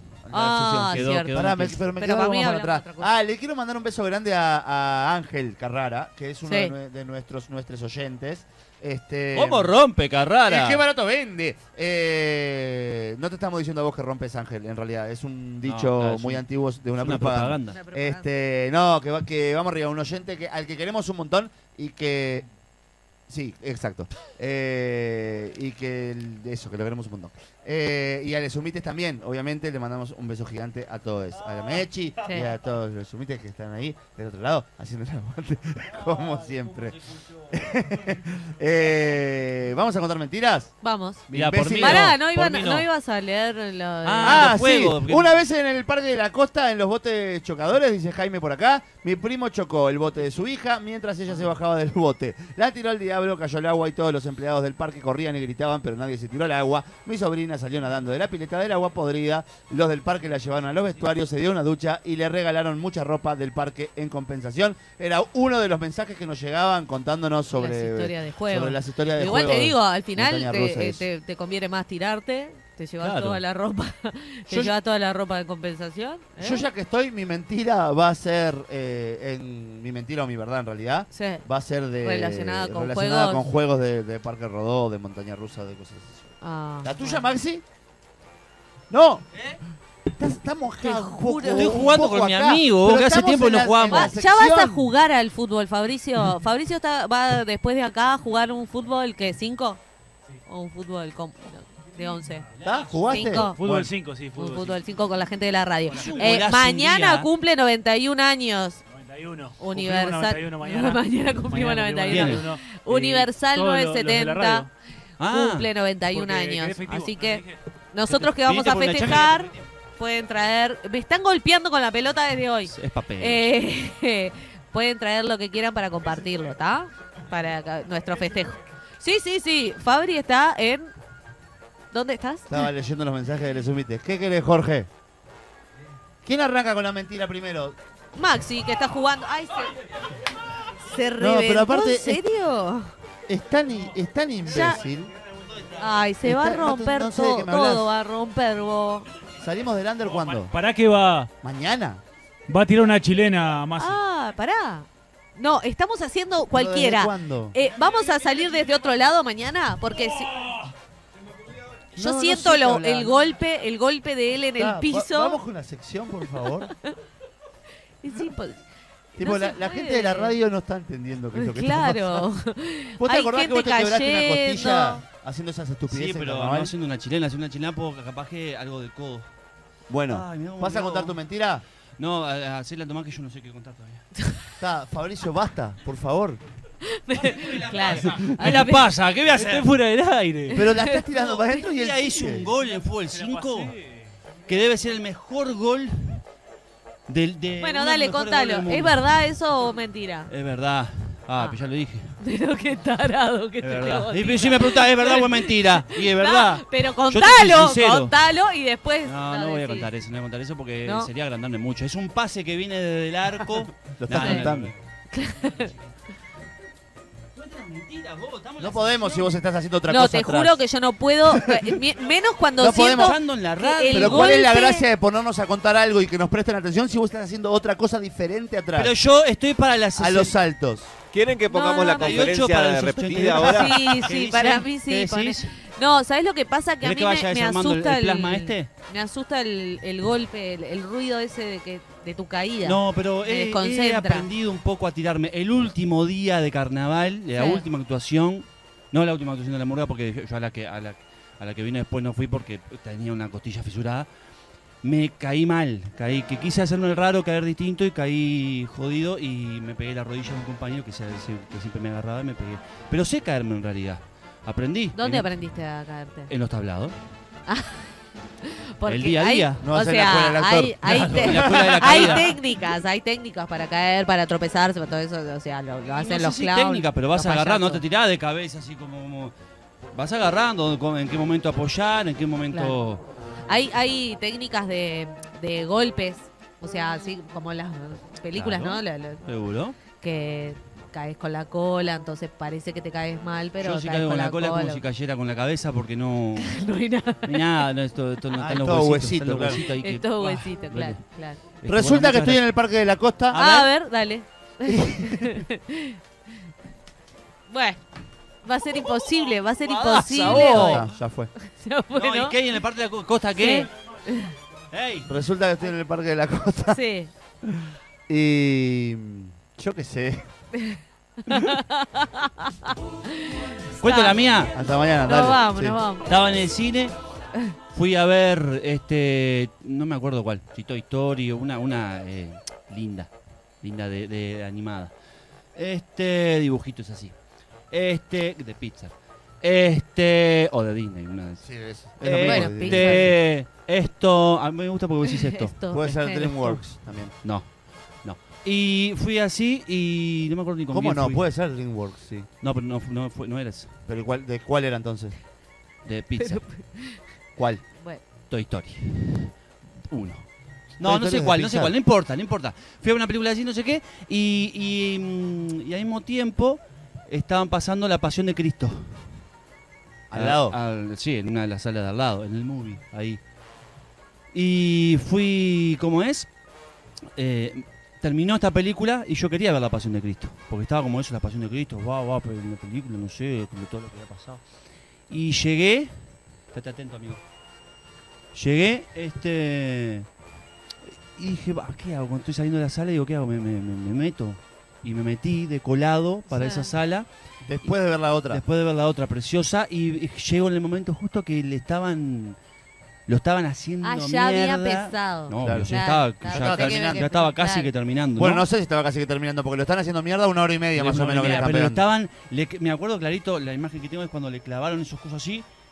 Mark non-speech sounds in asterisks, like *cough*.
Ah, Quedó- cierto. quedó- Pará, me- pero me Pero quedo para algo mí más para hablamos atrás. otra cosa. Ah, le quiero mandar un beso grande a, a Ángel Carrara, que es uno Sí. de, nue- de nuestros nuestros oyentes. Este, ¿Cómo rompe Eh, Carrara? ¡Qué barato vende! Eh, no te estamos diciendo a vos que rompes Ángel, en realidad. Es un dicho claro, es muy un- antiguo de una, una propaganda. propaganda. Este, no, que, va- que vamos arriba, un oyente que, al que queremos un montón y que. Sí, exacto. Eh, y que el- eso, que lo queremos un montón. Eh, y a los sumites también, obviamente, le mandamos un beso gigante a todos. A la Mechi Sí. y a todos los sumites que están ahí del otro lado, haciendo el aguante, *laughs* como siempre. *laughs* Eh, ¿Vamos a contar mentiras? Vamos. Mirá, por Imbécil. mí Pará, no, por iban- mí no no. ibas a leer lo de- Ah, Ah, los juegos, sí. porque- Una vez en el Parque de la Costa, en los botes chocadores, dice Jaime por acá, mi primo chocó el bote de su hija mientras ella se bajaba del bote. La tiró al diablo, cayó al agua y todos los empleados del parque corrían y gritaban, pero nadie se tiró al agua. Mi sobrina salió nadando de la pileta del agua podrida. Los del parque la llevaron a los vestuarios, se dio una ducha y le regalaron mucha ropa del parque en compensación. Era uno de los mensajes que nos llegaban contándonos sobre las historias de juego. sobre las historias de Igual juego. te digo, al final montaña te, rusa eh, es. te- te conviene más tirarte, te llevas Claro. toda la ropa, *laughs* te Yo- llevas toda la ropa de compensación. ¿eh? Yo ya que estoy, mi mentira va a ser, eh, en mi mentira o mi verdad en realidad, Sí. va a ser de Relacionada con relacionada juegos. con juegos de, de Parque Rodó, de Montaña Rusa, de cosas así. Ah, ¿La tuya, bueno. Maxi? ¡No! ¿Eh? Estás, estás mojado. Te un juro. poco- Estoy un jugando poco con mi acá, amigo, pero que hace estamos tiempo en no la- en jugamos. la Va- ya vas a sección. jugar al fútbol, *laughs* Fabricio. Fabricio está, va después de acá a jugar un fútbol que cinco o un fútbol con- de 11. ¿Está? ¿Jugaste? Cinco. Fútbol Bueno, 5, sí, Un fútbol, fútbol 5 con la gente de la radio. Es un Eh, golazo un mañana día. cumple 91 años. 91. Cumplimos Universal. 91 mañana. *laughs* Mañana cumplimos Mañana 91. cumplimos 91. Eh, Universal todos los- los de la 970. radio. Ah, cumple 91 Porque quedé años. festivo, Así no que dije. nosotros que vamos ¿Viniste a por una charla? festejar pueden traer. Me están golpeando con la pelota desde hoy. es papel. Eh, *laughs* pueden traer lo que quieran para compartirlo, ¿está? Para acá, nuestro festejo. Sí, sí, sí. Fabri está en. ¿Dónde estás? Estaba leyendo los mensajes de los sumites. ¿Qué querés, Jorge? ¿Quién arranca con la mentira primero? Maxi, que está jugando. Ay, se. Se No, pero reventó, aparte- ¿En serio? Es tan, i- es tan imbécil. Ay, se va a Está- no te- romper no sé de todo, qué me hablas. todo va a romper vos. ¿Salimos del under cuándo? ¿Para qué va? ¿Mañana? Va a tirar una chilena más. Ah, pará. No, estamos haciendo cualquiera. ¿Desde cuándo? Eh, ¿Vamos a salir desde otro lado mañana? Porque si- yo No, no siento sé qué lo- hablar. el golpe, el golpe de él en Está, el va- Vamos piso. con una sección, por *laughs* favor. Es impos- tipo, No la, se la puede. gente de la radio no está entendiendo qué es lo que está Claro. *laughs* pasando. ¿Vos te Hay acordás que gente vos te quebraste una cayendo. costilla haciendo esas Sí, estupideces en pero no carnaval? haciendo una chilena, haciendo una chilena porque capaz que algo del codo. Bueno, Ay, me da un ¿vas a miedo. contar tu mentira? No, a- a- hacerla tomar que yo no sé qué contar todavía. Está, Fabricio, basta, por favor. claro. ¿Qué *laughs* la pasa? ¿Qué voy a hacer? Estoy fuera del aire. Pero la estás tirando para adentro y eh, él Ella hizo sigue. un gol en fútbol 5 que debe ser el mejor gol del. Eh, de Bueno, uno de dale, los mejores goles del contalo. mundo. ¿Es verdad eso o mentira? *laughs* Es verdad. Ah, Ah. pues ya lo *laughs* dije. Pero qué tarado que Es te verdad. acabo Y de si me preguntás, ¿es verdad o es *laughs* mentira? Y es tirar. verdad. Ah, Pero te soy contalo, sincero. contalo y después. No, no voy a decís. contar eso, no voy a contar eso porque No. sería agrandarme mucho. Es un pase que viene desde el *laughs* arco. Lo estás Nah, nah, contando. nah, *laughs* nah. No podemos si vos estás haciendo otra No, cosa te atrás. juro que yo no puedo. *laughs* eh, mi- menos cuando No siento. podemos. Estando en la radio. el Pero ¿cuál es la golpe- gracia de ponernos a contar algo y que nos presten atención si vos estás haciendo otra cosa diferente atrás? Pero yo estoy para las a los saltos. ¿Quieren que pongamos No, la no, no. 68 conferencia para los repetida 82. ahora? Sí, ¿Qué sí, dicen? para mí sí. ¿Qué pone- decís? No, ¿sabes lo que pasa? Que a ¿Querés mí que me, vaya me desarmando el- asusta el plasma este? Me asusta el, el golpe, el, el ruido ese de, que, de tu caída. No, pero Me he, he desconcentra. aprendido un poco a tirarme. El último día de carnaval, la Sí. última actuación, no la última actuación de la murga, porque yo a la que a la, a la que vine después no fui porque tenía una costilla fisurada. Me caí mal, caí que quise hacerme el raro, caer distinto y caí jodido y me pegué la rodilla de un compañero que, se- que siempre me agarraba y me pegué. Pero sé caerme en realidad. Aprendí. ¿Dónde en, aprendiste a caerte? En los tablados. Porque el día a hay- día. No o vas a la sea, escuela del actor. hay, hay, te- en *laughs* la escuela de la hay caída. técnicas, hay técnicas para caer, para tropezarse, para todo eso. O sea, lo, lo Ah, hacen no sé los si clowns. técnica, pero vas los agarrando, no te payasos. tirás de cabeza así como, como- vas agarrando como en qué momento apoyar, en qué momento Hay, hay técnicas de, de golpes, o sea, así como las películas, Claro. ¿no? La- la- seguro. que caes con la cola, entonces parece que te caes mal, pero Yo si caes caigo con la cola, como si cayera con la cabeza porque no no hay nada. no hay nada, no, esto, esto no Ah, están los es todo huesitos, están huesito, los claro. huesitos ahí que- Es todo ah, huesito, duele. claro, claro. Este, Resulta bueno, que muchas estoy en el Parque de la Costa. Ah, A, *laughs* ver. dale. bueno, va a ser imposible, va a ser Guadaza, imposible vos. hoy. *laughs* Ah, ya fue. Ya fue, gracias. No, ¿no? ¿y qué hay en la parte de la co- costa qué? ¡Ey! Resulta que estoy en el Parque de la Costa. Sí. Y. Yo qué sé. ¿Cuento la mía? Hasta mañana, Ah, Nos dale. vamos, Sí. nos vamos. Estaba en el cine. Fui a ver, este, no me acuerdo cuál, si Toy Story o una, una eh, linda, linda de, de animada. Este, dibujitos así. Este, de Pixar. Este, o de Disney, una de esas. Sí, es- es lo mismo. Eh, Bueno, Este- Este, esto, a mí me gusta porque vos decís *laughs* esto. Puede ser este, DreamWorks también. No, no. Y fui así y no me acuerdo ni con ¿Cómo quién no? Pues- fui. Puede ser DreamWorks, sí. No, pero no, fu- no, fue- no eres Pero igual, ¿de cuál era entonces? de Pixar. ¿Cuál? Bueno, Toy Story. Uno. No, Toy Story no es sé de cuál, no sé Pixar. cuál, no importa, no importa. Fui a una película así, no sé qué, y, y, mm, y al mismo tiempo estaban pasando La Pasión de Cristo. ¿Al Ah, lado? al- sí, en una de las salas de al lado, en el movie, ahí. Y fui, ¿cómo es? Eh, terminó esta película y yo quería ver La Pasión de Cristo, porque estaba como eso, La Pasión de Cristo, va, va, pero en la película, no sé, con todo lo que había pasado. Y llegué, estate atento, amigo. Llegué, este. Y dije, "Bah, ¿qué hago? Cuando estoy saliendo de la sala, digo, ¿qué hago? Me, me- me- me meto. Y me metí de colado para Sí. esa sala, Después de ver la otra. después de ver la otra preciosa, y y llego en el momento justo que le estaban. Lo estaban haciendo. Ah, ya había mierda. empezado. No, Claro. pero ya Claro, estaba, claro, ya estaba casi- terminando. ya estaba casi Claro. que terminando. Bueno, no sé si estaba casi que terminando, porque lo están haciendo mierda una hora y media más o menos que le Pero están lo pegando. estaban. le- me acuerdo clarito, la imagen que tengo es cuando le clavaron esos cosas así.